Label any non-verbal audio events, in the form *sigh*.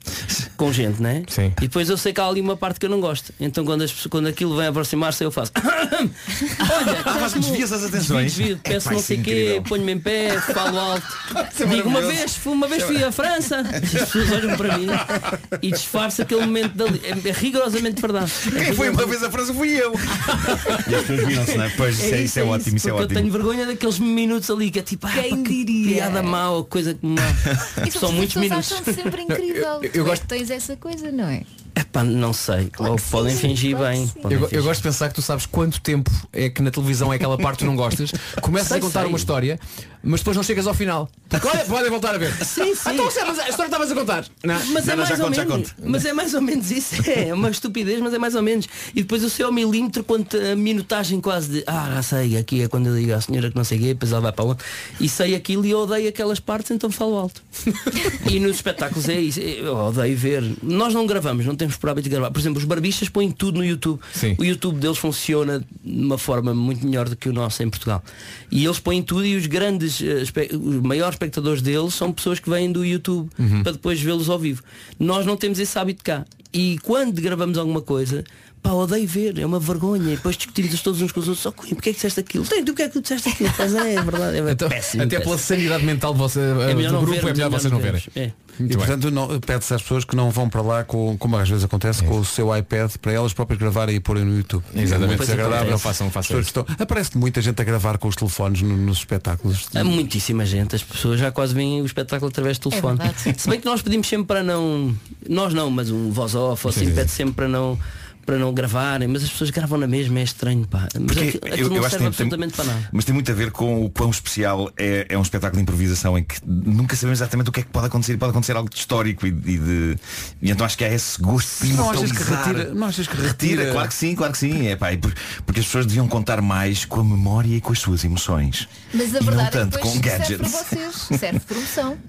com gente, né? Sim. E depois eu sei que há ali uma parte que eu não gosto. Então quando, as pessoas- quando aquilo vem aproximar-se eu faço. *coughs* Olha, Faz-me desvias as atenções. Desvio, É, peço pá, não isso é sei o quê, incrível. ponho-me em pé, *laughs* falo alto. é Digo uma maravilhoso. vez, fui- uma vez fui *laughs* à França. E as pessoas olham para mim e disfarça aquele momento dali. É, é rigorosamente verdade. Quem foi uma vez a França fui eu. E as pessoas viram-se, não é? Pois, isso é- isso é ótimo, isso é porque ótimo. Eu tenho vergonha daqueles minutos ali que é tipo, ah, Quem pá, que *laughs* diria? piada má ou coisa que é. má. Isso São muitos as minutos. pessoas acham sempre incrível. Eu- eu Tu é que gosto- tens essa coisa, não é? Epá, não sei. Logo podem fingir bem. podem Eu, go- eu fingir. gosto de pensar que tu sabes quanto tempo é que na televisão é aquela parte que tu não *laughs* gostas, começas Sei, a contar sei. uma história, mas depois não chegas ao final. Porque olha, podem voltar a ver. Sim, sim. Então, mas a história estavas a contar. Mas é, mais ou menos, mas é mais ou menos isso, *laughs* é uma estupidez, mas é mais ou menos. E depois eu sei ao milímetro quanto a minutagem quase de ah, já sei, aqui é quando eu digo à senhora que não sei o quê, depois ela vai para lá. E sei aquilo e eu odeio aquelas partes, então falo alto. *laughs* e nos espetáculos é isso, eu odeio ver. Nós não gravamos, não temos por hábito de gravar. Por exemplo, os barbistas põem tudo no YouTube. O YouTube deles funciona de uma forma muito melhor do que o nosso em Portugal. E eles põem tudo e os grandes, eh, espe- os maiores espectadores deles são pessoas que vêm do YouTube Uhum. para depois vê-los ao vivo. Nós não temos esse hábito cá. E quando gravamos alguma coisa, pá, odeio ver, é uma vergonha. E depois discutimos todos uns com os outros, só porque é que disseste aquilo? Tem, do que é que tu disseste aquilo? Pois é, é verdade. É Então, péssimo, até pela péssimo. sanidade mental de você, do É melhor não grupo vermos, é melhor vocês não verem. E Muito bem. portanto não- pede-se às pessoas que não vão para lá com, como às vezes acontece, com o seu iPad para elas próprias gravarem e porem no YouTube. É Exatamente. É muito desagradável. Não façam- façam As pessoas isso. estão- Aparece muita gente a gravar com os telefones no- nos espetáculos. Há muitíssima gente, as pessoas já quase veem o espetáculo através do É telefone. verdade. Se bem que nós pedimos sempre para não. Nós não, mas um voz off ou assim pede sempre para não para não gravarem, mas as pessoas gravam na mesma, é estranho, pá. Mas Porque aquilo, aquilo não serve absolutamente para nada. Mas tem muito a ver com o quão especial é, é um espetáculo de improvisação em que nunca sabemos exatamente o que é que pode acontecer. Pode acontecer algo de histórico e, e de. E então acho que há esse gosto de Não achas que imortalizar. retira? Não achas que Retira, retira? claro que sim, claro que sim. É, pá, e por- porque as pessoas deviam contar mais com a memória e com as suas emoções. Mas a e não verdade é que tanto depois com serve para gadgets. vocês. Serve de promoção.